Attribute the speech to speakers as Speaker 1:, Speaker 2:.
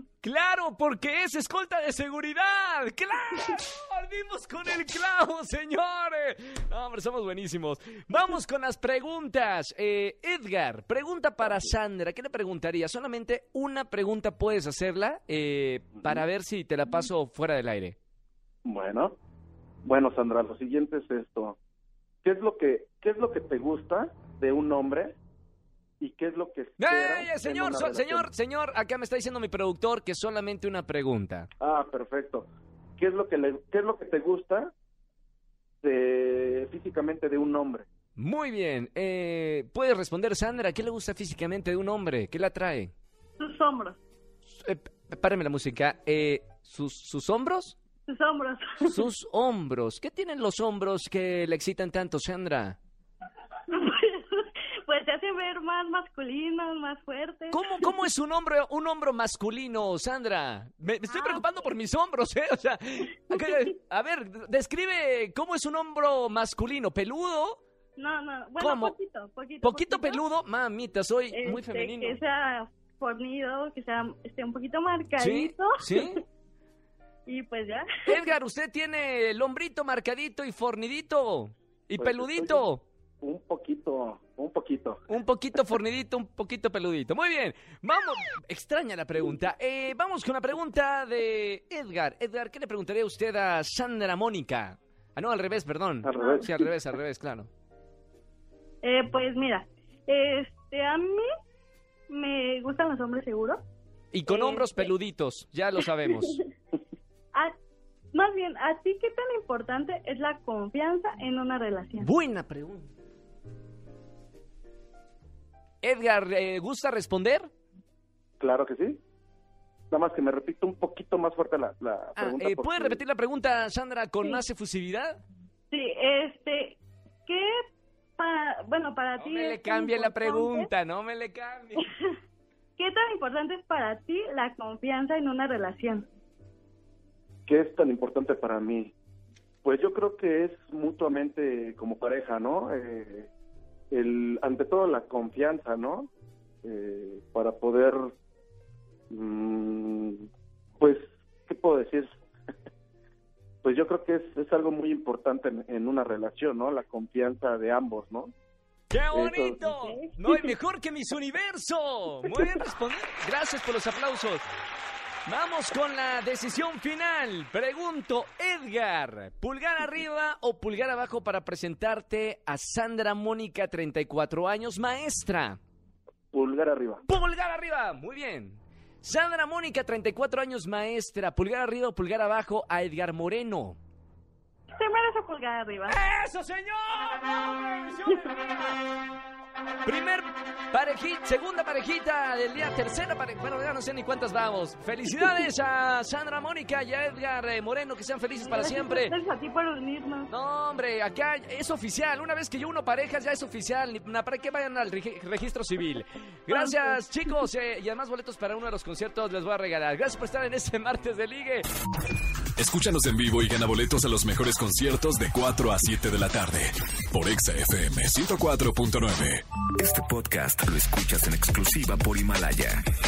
Speaker 1: ¡Claro! Porque es escolta de seguridad. ¡Claro! ¡Ardimos con el clavo, señores! No, hombre, somos buenísimos. Vamos con las preguntas. Eh, Edgar, pregunta para Sandra. ¿Qué le preguntaría? Solamente una pregunta puedes hacerla eh, para ver si te la paso fuera del aire.
Speaker 2: Bueno, bueno, Sandra, lo siguiente es esto. ¿Qué es lo que, qué es lo que te gusta de un hombre y qué es lo que espera.
Speaker 1: ¡Ey, señor, so-
Speaker 2: relación.
Speaker 1: señor, señor! Acá me está diciendo mi productor que solamente una pregunta.
Speaker 2: Ah, perfecto. ¿Qué es lo que le, qué es lo que te gusta de, físicamente de un hombre?
Speaker 1: Muy bien. Eh, ¿Puedes responder, Sandra? ¿Qué le gusta físicamente de un hombre? ¿Qué la atrae?
Speaker 3: Sus hombros.
Speaker 1: Eh, páreme la música. Eh, ¿sus, ¿Sus hombros?
Speaker 3: Sus hombros.
Speaker 1: Sus hombros. ¿Qué tienen los hombros que le excitan tanto, Sandra?
Speaker 3: Se hacen ver más masculinos, más fuertes.
Speaker 1: ¿Cómo, cómo es un hombro, un hombro masculino, Sandra? Me, me estoy
Speaker 3: Ah,
Speaker 1: preocupando por mis hombros, ¿eh? O sea, a ver, describe cómo es un hombro masculino. ¿Peludo?
Speaker 3: No, no, bueno,
Speaker 1: ¿Cómo?
Speaker 3: poquito, poquito.
Speaker 1: ¿Poquito peludo? Mamita, soy muy
Speaker 3: Este,
Speaker 1: femenino.
Speaker 3: Que sea fornido, que sea esté un poquito marcadito.
Speaker 1: ¿Sí?
Speaker 3: Y pues ya.
Speaker 1: Edgar, usted tiene el hombrito marcadito y fornidito. Y
Speaker 2: Pues
Speaker 1: peludito.
Speaker 2: Un poquito, un poquito.
Speaker 1: Un poquito fornidito, un poquito peludito. Muy bien. Vamos. Extraña la pregunta. Eh, vamos con la pregunta de Edgar. Edgar, ¿qué le preguntaría usted a Sandra Mónica? Ah, no, al revés, perdón.
Speaker 2: Al revés.
Speaker 1: Sí, al revés, al revés, claro.
Speaker 3: Eh, pues mira, este, a mí me gustan los hombres seguros.
Speaker 1: Y con
Speaker 3: Eh,
Speaker 1: hombros
Speaker 3: eh.
Speaker 1: peluditos, ya lo sabemos.
Speaker 3: A- más bien, ¿a ti qué tan importante es la confianza en una relación?
Speaker 1: Buena pregunta. Edgar, eh, ¿gusta responder?
Speaker 2: Claro que sí. Nada más que me repito un poquito más fuerte la, la
Speaker 1: Ah,
Speaker 2: pregunta.
Speaker 1: eh,
Speaker 2: porque-
Speaker 1: ¿Puede repetir la pregunta, Sandra, con
Speaker 3: Sí.
Speaker 1: más efusividad?
Speaker 3: Sí, este, ¿qué para, bueno, para
Speaker 1: No
Speaker 3: ti
Speaker 1: me le cambie la pregunta, no me le cambie.
Speaker 3: ¿Qué tan importante es para ti la confianza en una relación?
Speaker 2: ¿Qué es tan importante para mí? Pues yo creo que es mutuamente como pareja, ¿no? Eh, el, ante todo la confianza, ¿no? Eh, para poder, mm, pues, ¿qué puedo decir? pues yo creo que es, es algo muy importante en, en una relación, ¿no? La confianza de ambos, ¿no?
Speaker 1: ¡Qué
Speaker 2: Eso.
Speaker 1: bonito! No hay mejor que mis universo. Muy bien respondido. Gracias por los aplausos. Vamos con la decisión final. Pregunto, Edgar, ¿pulgar arriba o pulgar abajo para presentarte a Sandra Mónica, 34 años, maestra?
Speaker 2: Pulgar arriba.
Speaker 1: Pulgar arriba, muy bien. Sandra Mónica, 34 años, maestra. Pulgar arriba o pulgar abajo a Edgar Moreno.
Speaker 3: Se merece pulgar arriba.
Speaker 1: ¡Eso, señor! Primer parejita, segunda parejita del día, tercera parejita. Bueno, ya no sé ni cuántas vamos. Felicidades a Sandra Mónica y a Edgar eh, Moreno, que sean felices para siempre.
Speaker 3: Gracias a ti por unirnos.
Speaker 1: No, hombre, acá es oficial. Una vez que yo uno parejas, ya es oficial. ¿Para qué vayan al regi- registro civil? Gracias, chicos. eh, y además, boletos para uno de los conciertos les voy a regalar. Gracias por estar en este martes de ligue.
Speaker 4: Escúchanos en vivo y gana boletos a los mejores conciertos de 4 a 7 de la tarde por Exa FM 104.9.
Speaker 5: Este podcast lo escuchas en exclusiva por Himalaya.